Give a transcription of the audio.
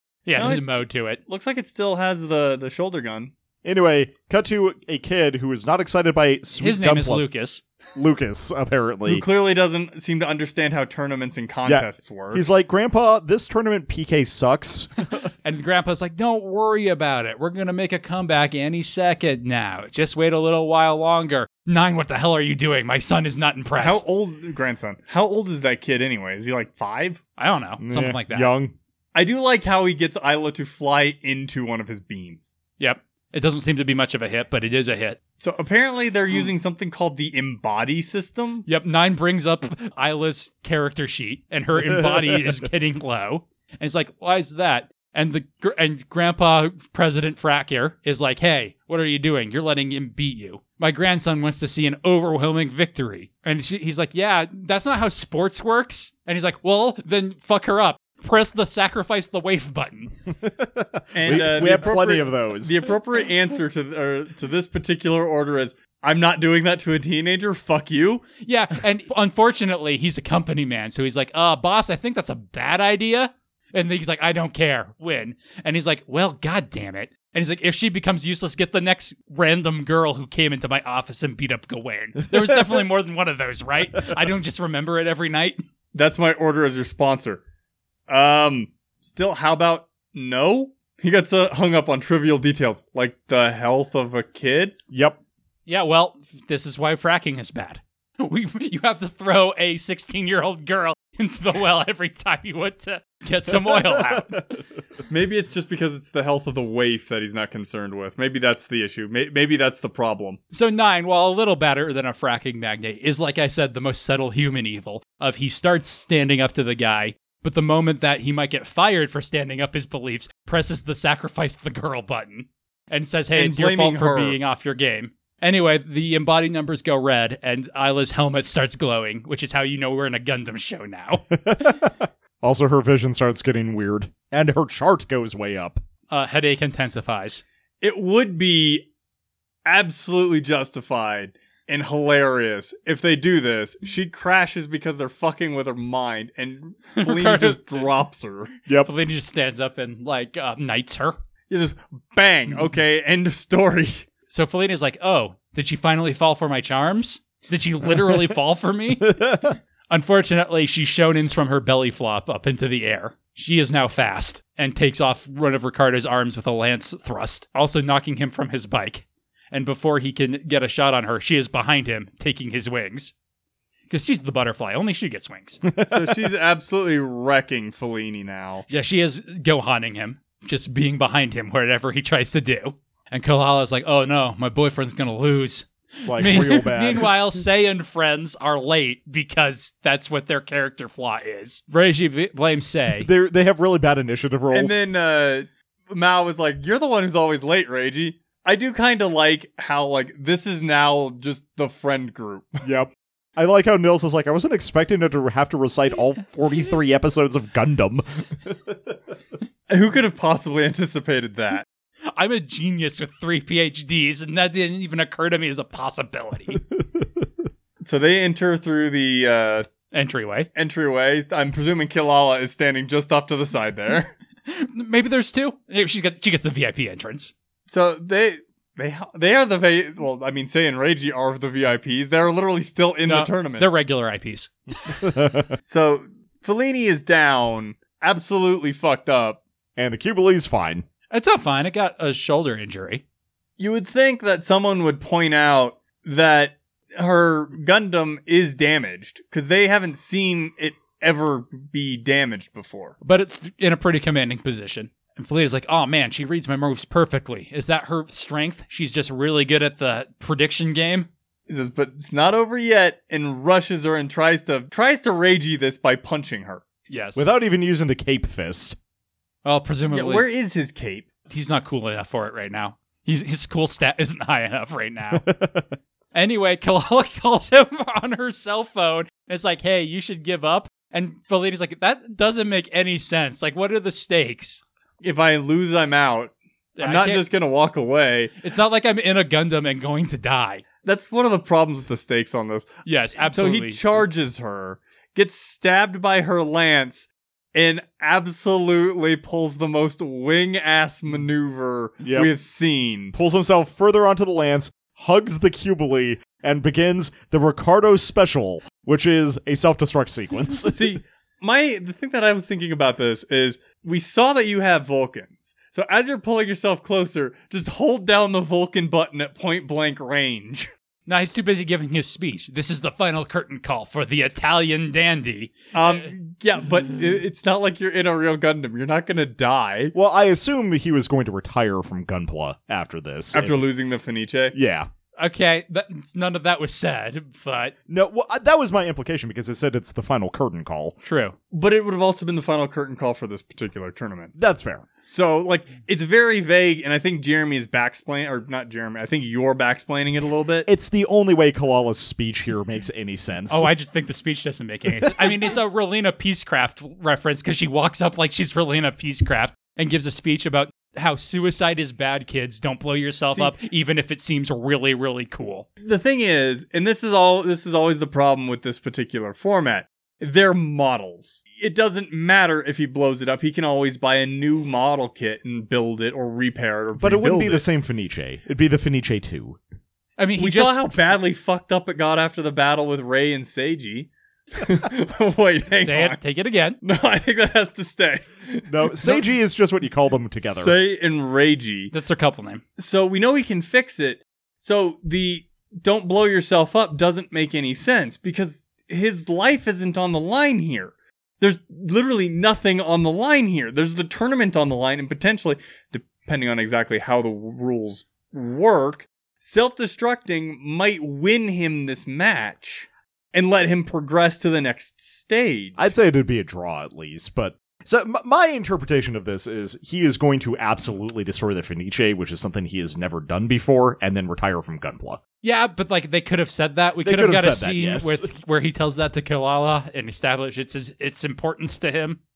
yeah, No, there's a it's- mode to it. Looks like it still has the the shoulder gun. Anyway, cut to a kid who is not excited by sweet His name is Gunpla- Lucas. Lucas, apparently. Who clearly doesn't seem to understand how tournaments and contests work. He's like, Grandpa, this tournament PK sucks. And Grandpa's like, "Don't worry about it. We're gonna make a comeback any second now. Just wait a little while longer." Nine, what the hell are you doing? My son is not impressed. how old grandson? How old is that kid anyway? Is he like five? I don't know, something Yeah, like that. Young. I do like how he gets Isla to fly into one of his beams. Yep. It doesn't seem to be much of a hit, but it is a hit. So apparently Hmm. they're using something called the embody system. Yep, Nine brings up Isla's character sheet, and her body is getting low. And it's like, why is that? And the gr- and Grandpa President Fracker is like, hey, what are you doing? You're letting him beat you. My grandson wants to see an overwhelming victory, and she, he's like, yeah, that's not how sports works. And he's like, well, then fuck her up. Press the sacrifice the waif button. And we uh, we the have plenty appropriate- of those. The appropriate answer to th- or to this particular order is I'm not doing that to a teenager. Fuck you. Yeah, and unfortunately, he's a company man, so he's like, "Uh, boss, I think that's a bad idea." And he's like, "I don't care, win." And he's like, "Well, god damn it." And he's like, "If she becomes useless, get the next random girl who came into my office and beat up Gawain." There was definitely more than one of those, right? I don't just remember it every night. That's my order as your sponsor. Um, still, how about no? He gets uh, hung up on trivial details like the health of a kid. yep. Yeah, well, this is why fracking is bad. We, you have to throw a 16-year-old girl into the well every time you want to get some oil out. Maybe it's just because it's the health of the waif that he's not concerned with. Maybe that's the issue. May- Maybe that's the problem. So nine, while a little better than a fracking magnate, is like I said, the most subtle human evil. Of he starts standing up to the guy, but the moment that he might get fired for standing up his beliefs, presses the sacrifice the girl button and says, "Hey, And it's your fault blaming for her. being off your game." Anyway, the embodied numbers go red, and Isla's helmet starts glowing, which is how you know we're in a Gundam show now. Also, her vision starts getting weird, and her chart goes way up. Uh, headache intensifies. It would be absolutely justified and hilarious if they do this. She crashes because they're fucking with her mind, and Feline Ricardo- just drops her. Yep. Fellini just stands up and like uh, knights her. You just bang. Okay, end of story. So Felina's like, oh, did she finally fall for my charms? Did she literally fall for me? Unfortunately, she shonens from her belly flop up into the air. She is now fast and takes off one of Ricardo's arms with a lance thrust, also knocking him from his bike. And before he can get a shot on her, she is behind him, taking his wings. Because she's the butterfly, only she gets wings. So she's absolutely wrecking Fellini now. Yeah, she is Gohaning him, just being behind him wherever he tries to do. And Kalala's like, oh no, my boyfriend's gonna lose. like, Me- real bad. Meanwhile, Say and friends are late because that's what their character flaw is. Reggie v- blames Say. They're, they have really bad initiative rolls. And then uh, Mao was like, "You're the one who's always late, Reiji." I do kind of like how like this is now just the friend group. yep. I like how Nils is like, I wasn't expecting her to have to recite all 43 episodes of Gundam. Who could have possibly anticipated that? I'm a genius with three PhDs, and that didn't even occur to me as a possibility. So they enter through the uh, Entryway. entryway. I'm presuming Kilala is standing just off to the side there. Maybe there's two. Maybe She gets she gets the VIP entrance. So they they they are the va- well, I mean, Say and Reiji are the VIPs. They're literally still in No, the tournament. They're regular IPs. So Fellini is down, absolutely fucked up. and the Cubulee's fine. It's not fine. It got a shoulder injury. You would think that someone would point out that her Gundam is damaged because they haven't seen it ever be damaged before. but it's in a pretty commanding position. And Felina's like, oh man, she reads my moves perfectly. Is that her strength? She's just really good at the prediction game. He says, but it's not over yet, and rushes her and tries to tries to ragey this by punching her. Yes. Without even using the cape fist. well, Yeah, presumably where is his cape? he's not cool enough for it right now. He's, his cool stat isn't high enough right now. anyway, Kalala calls him on her cell phone. And it's like, hey, you should give up. And Felina's like, that doesn't make any sense. Like, what are the stakes? If I lose, I'm out. I'm I not can't- just gonna walk away. It's not like I'm in a Gundam and going to die. That's one of the problems with the stakes on this. Yes, absolutely. So he charges her, gets stabbed by her lance, and absolutely pulls the most wing ass maneuver Yep. we've seen. Pulls himself further onto the lance, hugs the Cubile, and begins the Ricardo special, which is a self destruct sequence. See, my the thing that I was thinking about this is we saw that you have Vulcans. So as you're pulling yourself closer, just hold down the Vulcan button at point blank range. No, he's too busy giving his speech. This is the final curtain call for the Italian dandy. Um, yeah, but i it's not like you're in a real Gundam. You're not gonna die well, I assume he was going to retire from Gunpla after this. after losing the Fenice. yeah. Okay, that, none of that was said, but No, well, I- that was my implication because it said it's the final curtain call. true. But it would have also been the final curtain call for this particular tournament. That's fair. So like it's very vague, and I think Jeremy is backsplain or not Jeremy. I think you're backsplaining it a little bit. It's the only way Kalala's speech here makes any sense. Oh, I just think the speech doesn't make any sense. I mean, it's a Relina Peacecraft reference because she walks up like she's Relina Peacecraft and gives a speech about how suicide is bad, kids. Don't blow yourself See- up, even if it seems really, really cool. the thing is, and this is all this is always the problem with this particular format. They're models. It doesn't matter if he blows it up. He can always buy a new model kit and build it or repair it. Or but it wouldn't rebuild be the same Fenice. It'd be the Fenice 2. I mean, he we just saw how badly fucked up it got after the battle with Ray and Seiji. Wait, hang say on. it, take it again. No, I think that has to stay. No, Seiji is just what you call them together. Say and Reiji. That's their couple name. So we know he can fix it. So the don't blow yourself up doesn't make any sense because his life isn't on the line here. There's literally nothing on the line here. There's the tournament on the line, and potentially, depending on exactly how the w- rules work, self destructing might win him this match and let him progress to the next stage. I'd say it'd be a draw at least, but. So m- my interpretation of this is he is going to absolutely destroy the Fenice, which is something he has never done before, and then retire from Gunpla. Yeah, but like they could have said that. We They could have could have got a said that, scene yes. with where he tells that to Kalala and establish its its importance to him.